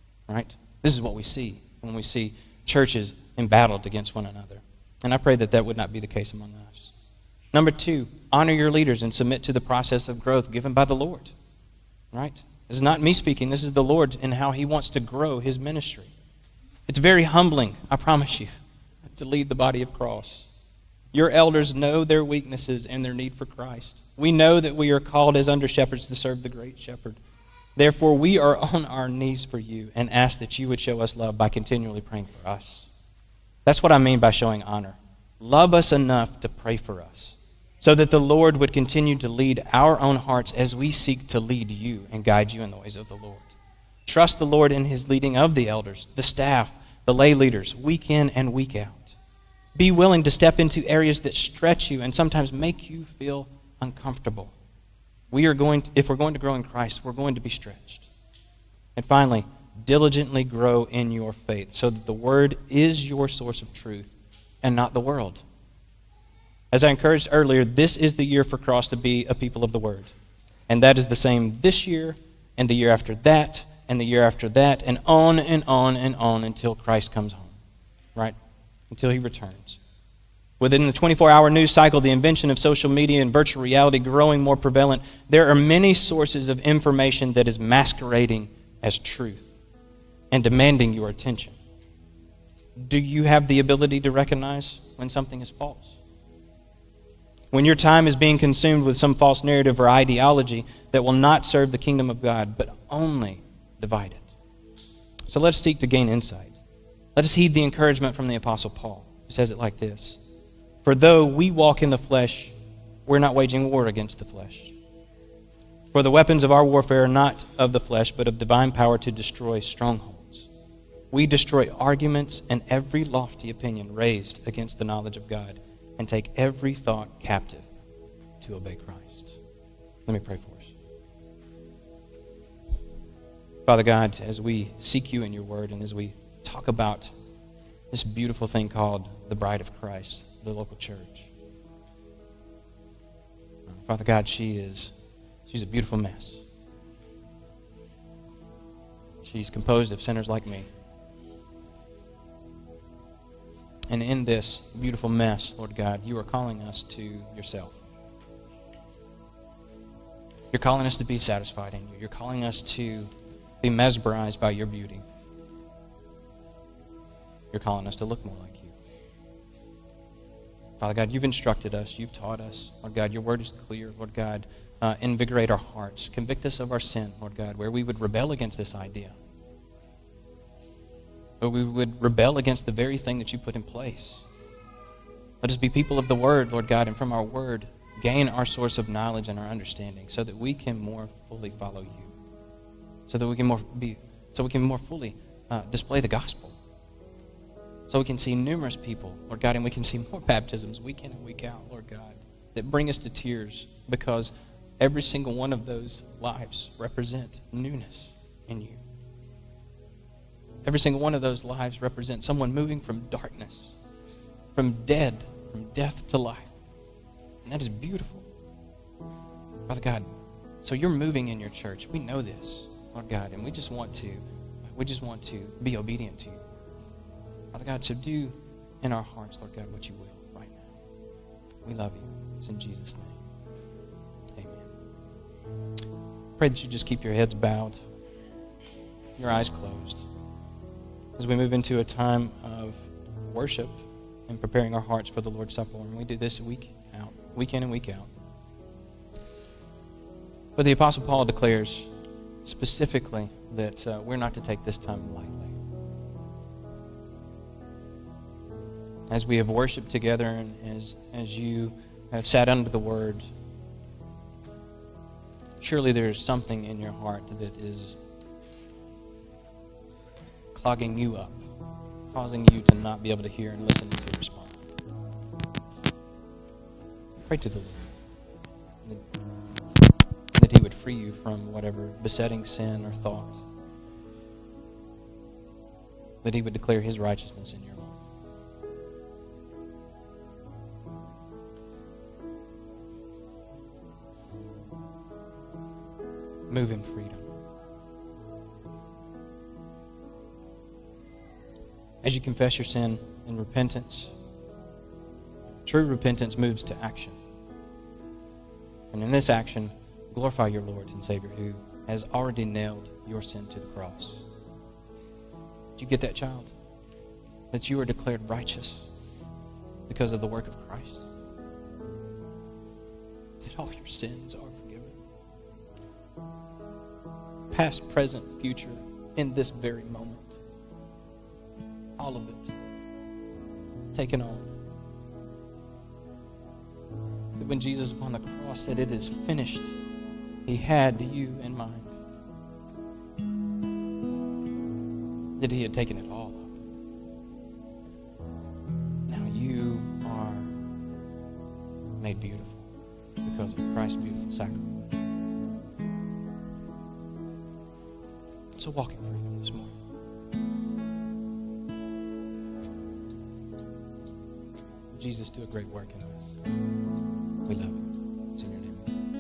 Right? This is what we see when we see churches embattled against one another. And I pray that that would not be the case among us. Number two, honor your leaders and submit to the process of growth given by the Lord. Right? This is not me speaking. This is the Lord and how He wants to grow His ministry. It's very humbling, I promise you, to lead the body of cross. Your elders know their weaknesses and their need for Christ. We know that we are called as under shepherds to serve the great shepherd. Therefore, we are on our knees for you and ask that you would show us love by continually praying for us. That's what I mean by showing honor. Love us enough to pray for us so that the Lord would continue to lead our own hearts as we seek to lead you and guide you in the ways of the Lord. Trust the Lord in his leading of the elders, the staff, the lay leaders, week in and week out. Be willing to step into areas that stretch you and sometimes make you feel uncomfortable. We are going to, if we're going to grow in Christ, we're going to be stretched. And finally, diligently grow in your faith so that the Word is your source of truth and not the world. As I encouraged earlier, this is the year for Cross to be a people of the Word. And that is the same this year and the year after that and the year after that and on and on and on until Christ comes home. Right? Until he returns. Within the 24 hour news cycle, the invention of social media and virtual reality growing more prevalent, there are many sources of information that is masquerading as truth and demanding your attention. Do you have the ability to recognize when something is false? When your time is being consumed with some false narrative or ideology that will not serve the kingdom of God, but only divide it. So let's seek to gain insight. Let us heed the encouragement from the Apostle Paul, who says it like this for though we walk in the flesh, we're not waging war against the flesh. For the weapons of our warfare are not of the flesh, but of divine power to destroy strongholds. We destroy arguments and every lofty opinion raised against the knowledge of God, and take every thought captive to obey Christ. Let me pray for us. Father God, as we seek you in your word and as we talk about this beautiful thing called the bride of Christ, the local church. Father God, she is she's a beautiful mess. She's composed of sinners like me. And in this beautiful mess, Lord God, you are calling us to yourself. You're calling us to be satisfied in you. You're calling us to be mesmerized by your beauty. You're calling us to look more like you. Father God, you've instructed us, you've taught us. Lord God, your word is clear. Lord God, uh, invigorate our hearts. Convict us of our sin, Lord God, where we would rebel against this idea. Where we would rebel against the very thing that you put in place. Let us be people of the word, Lord God, and from our word, gain our source of knowledge and our understanding so that we can more fully follow you. So that we can more be so we can more fully uh, display the gospel so we can see numerous people, Lord God, and we can see more baptisms week in and week out, Lord God, that bring us to tears because every single one of those lives represent newness in you. Every single one of those lives represents someone moving from darkness, from dead, from death to life. And that is beautiful. Father God, so you're moving in your church. We know this, Lord God, and we just want to we just want to be obedient to you. Father God, do in our hearts, Lord God, what you will right now. We love you. It's in Jesus' name. Amen. Pray that you just keep your heads bowed, your eyes closed, as we move into a time of worship and preparing our hearts for the Lord's Supper. And we do this week out, week in and week out. But the Apostle Paul declares specifically that uh, we're not to take this time lightly. As we have worshiped together and as, as you have sat under the word, surely there is something in your heart that is clogging you up, causing you to not be able to hear and listen to respond. Pray to the Lord. that He would free you from whatever besetting sin or thought, that He would declare His righteousness in your life. Move in freedom. As you confess your sin in repentance, true repentance moves to action. And in this action, glorify your Lord and Savior who has already nailed your sin to the cross. Did you get that, child? That you are declared righteous because of the work of Christ. That all your sins are forgiven. Past, present, future, in this very moment all of it taken on. That when Jesus upon the cross said, It is finished, he had you in mind. That he had taken it all up. Now you are made beautiful because of Christ's beautiful sacrifice. So walk in freedom this morning. Jesus, do a great work in us. We love you.